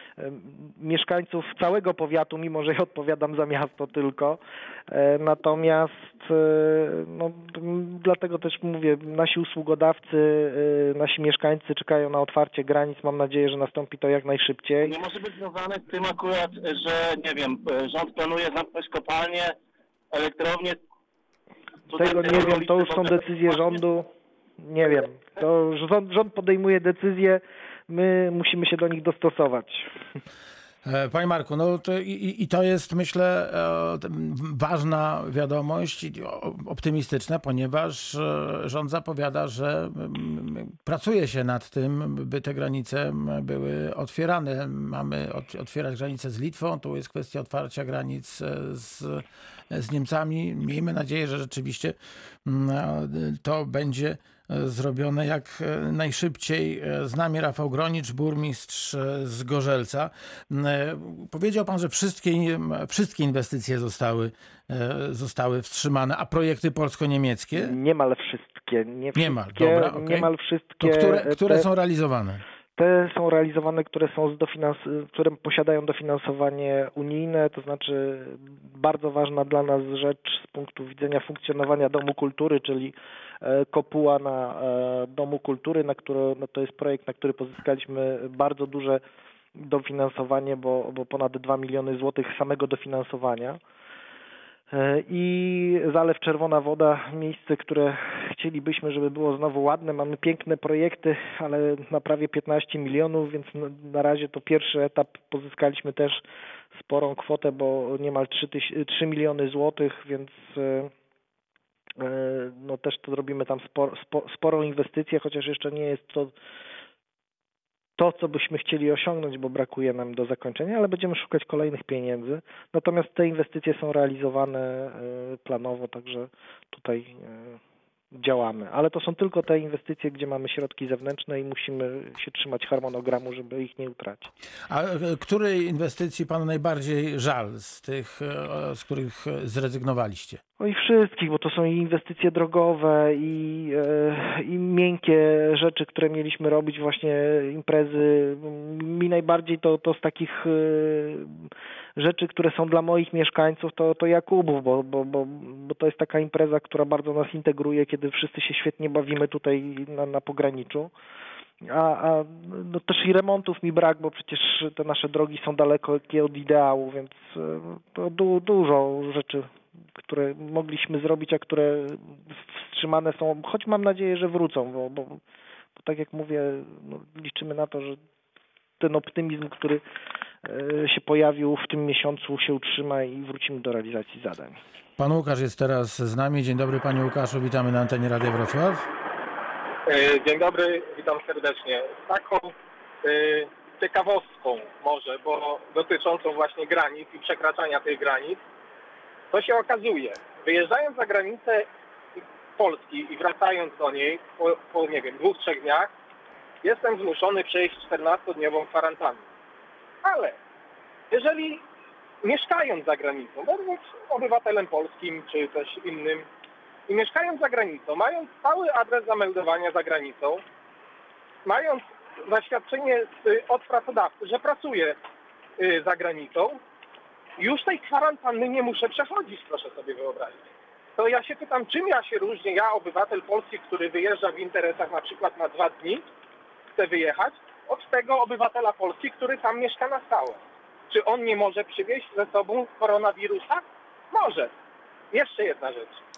mieszkańców całego powiatu, mimo że ja odpowiadam za miasto tylko. E, Natomiast e, no, dlatego też mówię, nasi usługodawcy, e, nasi mieszkańcy czekają na otwarcie granic. Mam nadzieję, że nastąpi to jak najszybciej. Nie może być związane z tym akurat, że nie wiem, rząd planuje zamknąć kopalnie, elektrownie. Tego nie wiem, to już są decyzje rządu. Nie wiem. To rząd, rząd podejmuje decyzje, my musimy się do nich dostosować. E, Panie Marku, no to i- i, to jest, myślę, e, ważna wiadomość, optymistyczna, ponieważ e, rząd zapowiada, że pracuje się nad tym, by te granice były otwierane. Mamy ot- otwierać granice z Litwą, tu jest kwestia otwarcia granic z, z Niemcami. Miejmy nadzieję, że rzeczywiście mm, e, to będzie e, zrobione jak e, najszybciej. E, Z nami Rafał Gronicz, burmistrz e, z Gorzelca. M, e, Powiedział pan, że wszystkie, wszystkie inwestycje zostały, e, zostały wstrzymane, a projekty polsko-niemieckie? Niemal wszystkie. Nie Niemal, wszystkie, dobra, okej. Niemal To wszystkie. które, które te, są realizowane? Te są realizowane, które są z dofinans- które posiadają dofinansowanie unijne, to znaczy bardzo ważna dla nas rzecz z punktu widzenia funkcjonowania Domu Kultury, czyli e, kopuła na e, Domu Kultury, na które, no to jest projekt, na który pozyskaliśmy bardzo duże dofinansowanie, bo, bo ponad 2 miliony złotych samego dofinansowania. E, I Zalew Czerwona Woda, miejsce, które chcielibyśmy, żeby było znowu ładne. Mamy piękne projekty, ale na prawie 15 milionów, więc na- na razie to pierwszy etap pozyskaliśmy też sporą kwotę, bo niemal 3, tyś- 3 miliony złotych, więc e, e, no też to robimy tam spor, spo, sporą inwestycję, chociaż jeszcze nie jest to to, co byśmy chcieli osiągnąć, bo brakuje nam do zakończenia, ale będziemy szukać kolejnych pieniędzy. Natomiast te inwestycje są realizowane e, planowo, także tutaj działamy. Ale to są tylko te inwestycje, gdzie mamy środki zewnętrzne i musimy się trzymać harmonogramu, żeby ich nie utracić. A e, której inwestycji panu najbardziej żal z tych, e, z których zrezygnowaliście? No i wszystkich, bo to są i inwestycje drogowe, i, e, i miękkie rzeczy, które mieliśmy robić, właśnie imprezy. Mi najbardziej to, to z takich rzeczy, które są dla moich mieszkańców, to, to Jakubów, bo, bo, bo, bo to jest taka impreza, która bardzo nas integruje, kiedy wszyscy się świetnie bawimy tutaj na, na pograniczu. A, a no też i remontów mi brak, bo przecież te nasze drogi są daleko od ideału, więc e, to du, dużo rzeczy, które mogliśmy zrobić, a które wstrzymane są, choć mam nadzieję, że wrócą, bo, bo, bo tak jak mówię, no, liczymy na to, że ten optymizm, który się pojawił w tym miesiącu, się utrzyma i wrócimy do realizacji zadań. Pan Łukasz jest teraz z nami. Dzień dobry Panie Łukaszu, witamy na antenie Radia Wrocław. E, dzień dobry, witam serdecznie. Taką e, ciekawostką może, bo dotyczącą właśnie granic i przekraczania tych granic, to się okazuje, wyjeżdżając za granicę Polski i wracając do niej po, po nie wiem, dwóch, trzech dniach, jestem zmuszony przejść 14-dniową kwarantannę. Ale jeżeli mieszkając za granicą, będąc obywatelem polskim czy też innym i mieszkając za granicą, mając stały adres zameldowania za granicą, mając zaświadczenie od pracodawcy, że pracuję y, za granicą, już tej kwarantanny nie muszę przechodzić, proszę sobie wyobrazić. To ja się pytam, czym ja się różnię, ja obywatel polski, który wyjeżdża w interesach na przykład na dwa dni, chce wyjechać, od tego obywatela Polski, który tam mieszka na stałe. Czy on nie może przywieźć ze sobą koronawirusa? Może. Jeszcze jedna rzecz.